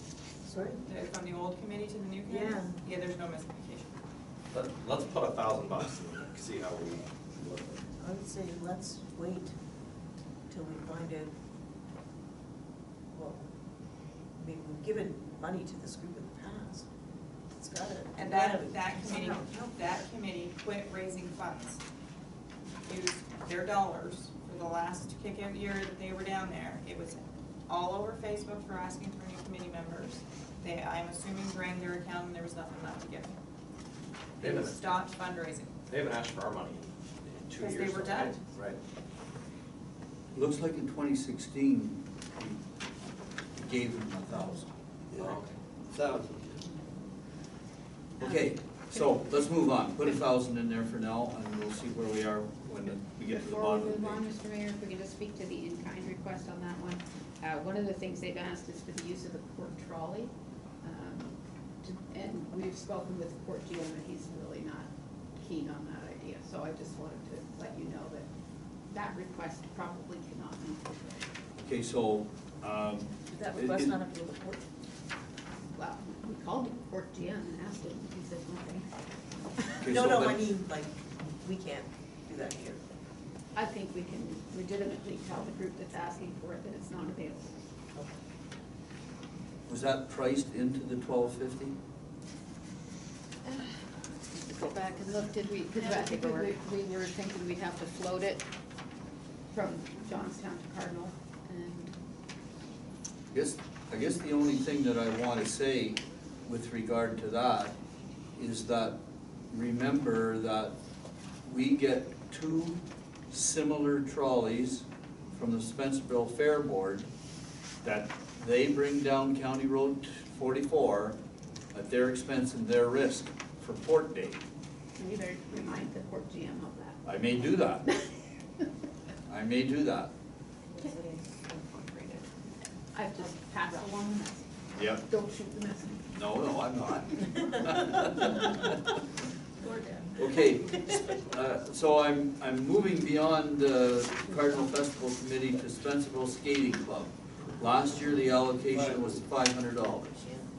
Sorry? the- from the old committee to the new committee. Yeah. Yeah, there's no miscommunication. Let, let's put a thousand bucks in there, see how we look. I would say let's wait till we find out, well, I mean, we've given money to this group in the past. It's gotta. And gotta that, that committee, somehow help. that committee quit raising funds. Used their dollars for the last kick-out year that they were down there. It was all over Facebook for asking for new committee members. They, I'm assuming drained their account and there was nothing left to give. Wait a They minute. stopped fundraising. They haven't asked for our money in- in two Because years. they were now, right? dead. Right. Looks like in twenty sixteen, we gave them a thousand. Okay. Thousand. Okay, so let's move on. Put a thousand in there for now and we'll see where we are when we get to the Before bottom we of the move on, page. Mr. Mayor, if we can just speak to the in-kind request on that one. Uh, one of the things they've asked is for the use of the port trolley. um, to- And we've spoken with Port GM and he's really not keen on that idea. So I just wanted to let you know that that request probably cannot be fulfilled. Okay, so, um. Did that it- request it- not appeal to court? Well, we called Port GM and asked him, he said nothing. okay, No, so no, I that- mean, like, we can't do that here. I think we can legitimately tell the group that's asking for it that it's not available. Was that priced into the twelve fifty? Go back and look, did we, because I think we, we were thinking we'd have to float it from Johnstown to Cardinal, and Guess, I guess the only thing that I wanna say with regard to that is that, remember that we get two similar trolleys from the Spencerville Fair Board that they bring down County Road forty-four at their expense and their risk for Port Day. we better remind the Port GM of that. I may do that, I may do that. I've just passed along the message, Yep. don't shoot the messenger. No, no, I'm not. Okay, uh, so I'm, I'm moving beyond uh, Cardinal Festival Committee to Spencerville Skating Club. Last year, the allocation was five hundred dollars.